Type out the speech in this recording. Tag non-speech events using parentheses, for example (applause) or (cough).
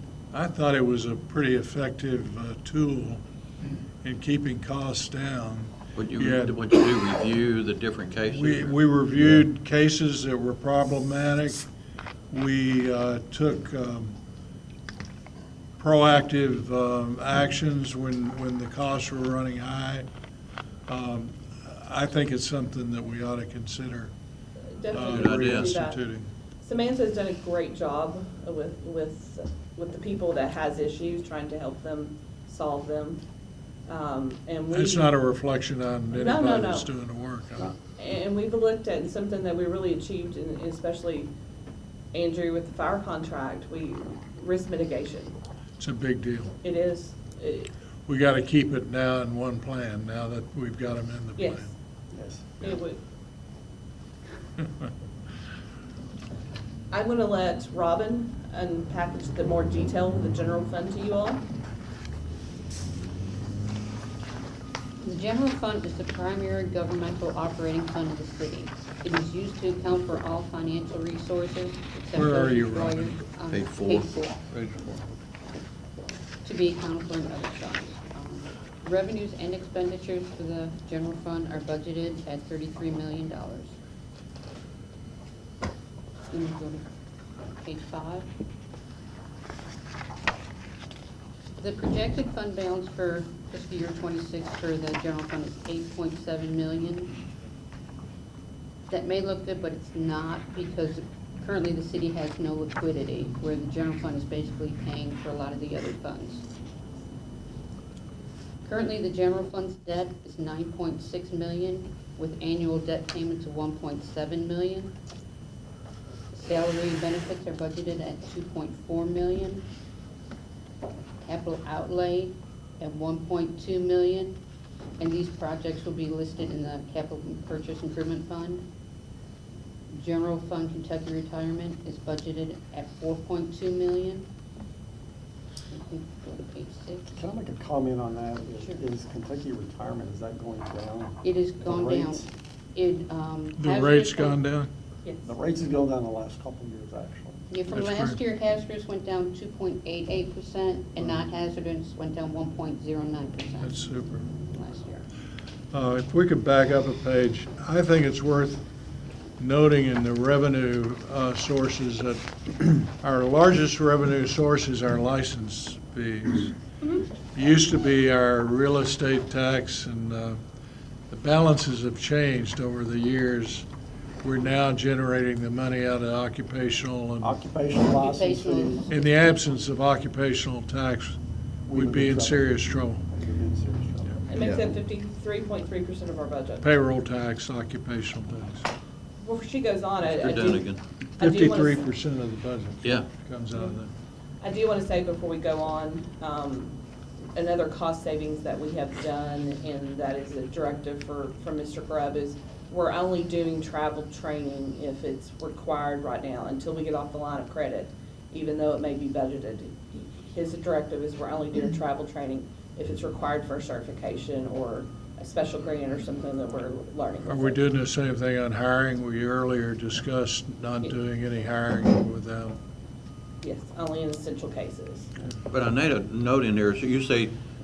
I thought it was a pretty effective uh, tool in keeping costs down. What Yeah. you, what you do, review the different cases? We, we reviewed cases that were problematic. We uh, took um, proactive um, actions when, when the costs were running high. Um, I think it's something that we ought to consider uh, Good Definitely idea. do that. reinstituting. Samantha's done a great job with, with, with the people that has issues, trying to help them solve them. Um, And we. It's not a reflection on No, no, anybody that's no. doing the work. No. And we've looked at something that we really achieved, and especially Andrew with the fire contract, we, risk mitigation. It's a big deal. It is, it, We got to keep it now in one plan, now that we've got them in the yes, plan. Yes. it would. I'm gonna let Robin unpackage the more detail of the general fund to you all. The general fund is the primary governmental operating fund of the city. It is used to account for all financial resources except Where are those you, destroyed, Robin? um, Page four. Page four, Page four. to be accounted for in other funds. Um, Revenues and expenditures for the general fund are budgeted at thirty-three million dollars. Then we go to page five. The projected fund balance for fiscal year twenty-six for the general fund is eight point seven million. That may look good, but it's not, because currently the city has no liquidity, where the general fund is basically paying for a lot of the other funds. Currently, the general fund's debt is nine point six million, with annual debt payments of one point seven million. Salary and benefits are budgeted at two point four million. Capital outlay at one point two million, and these projects will be listed in the capital purchase improvement fund. General fund Kentucky retirement is budgeted at four point two million. If we go to page six. Can I make a comment on that? Is- Sure. Is Kentucky retirement, is that going down? It has The gone down. rates- It, um. The hazardous rate's wa- gone down? Yes. The rates have gone down the last couple of years, actually. Yeah, from That's last great. year, hazardous went down two point eight eight percent, and Mm-hmm. non-hazardous went down one point zero nine That's percent super. last year. Uh, If we could back up a page, I think it's worth noting in the revenue uh, sources that (clears throat) our largest revenue source is our license fees. It Used to be our real estate tax, and uh, the balances have changed over the years. We're now generating the money out of occupational, and Occupational license Occupational. fees. in the absence of occupational tax, we we'd would be in trouble. serious trouble. We'd be in serious trouble. It makes up fifty-three point three percent of our budget. Payroll tax, occupational tax. Before she goes on, I, I You're do. done again. I do wanna- Fifty-three percent of the budget. Yeah. Comes out of that. I do want to say before we go on, um, another cost savings that we have done, and that is a directive for, from Mr. Grubb, is we're only doing travel training if it's required right now, until we get off the line of credit, even though it may be budgeted. His directive is we're only doing travel training if it's required for a certification or a special grant or something that we're learning. Are we doing the same thing on hiring? We earlier discussed not doing any hiring without, Yes, only in essential cases. But I made a note in there, so you say,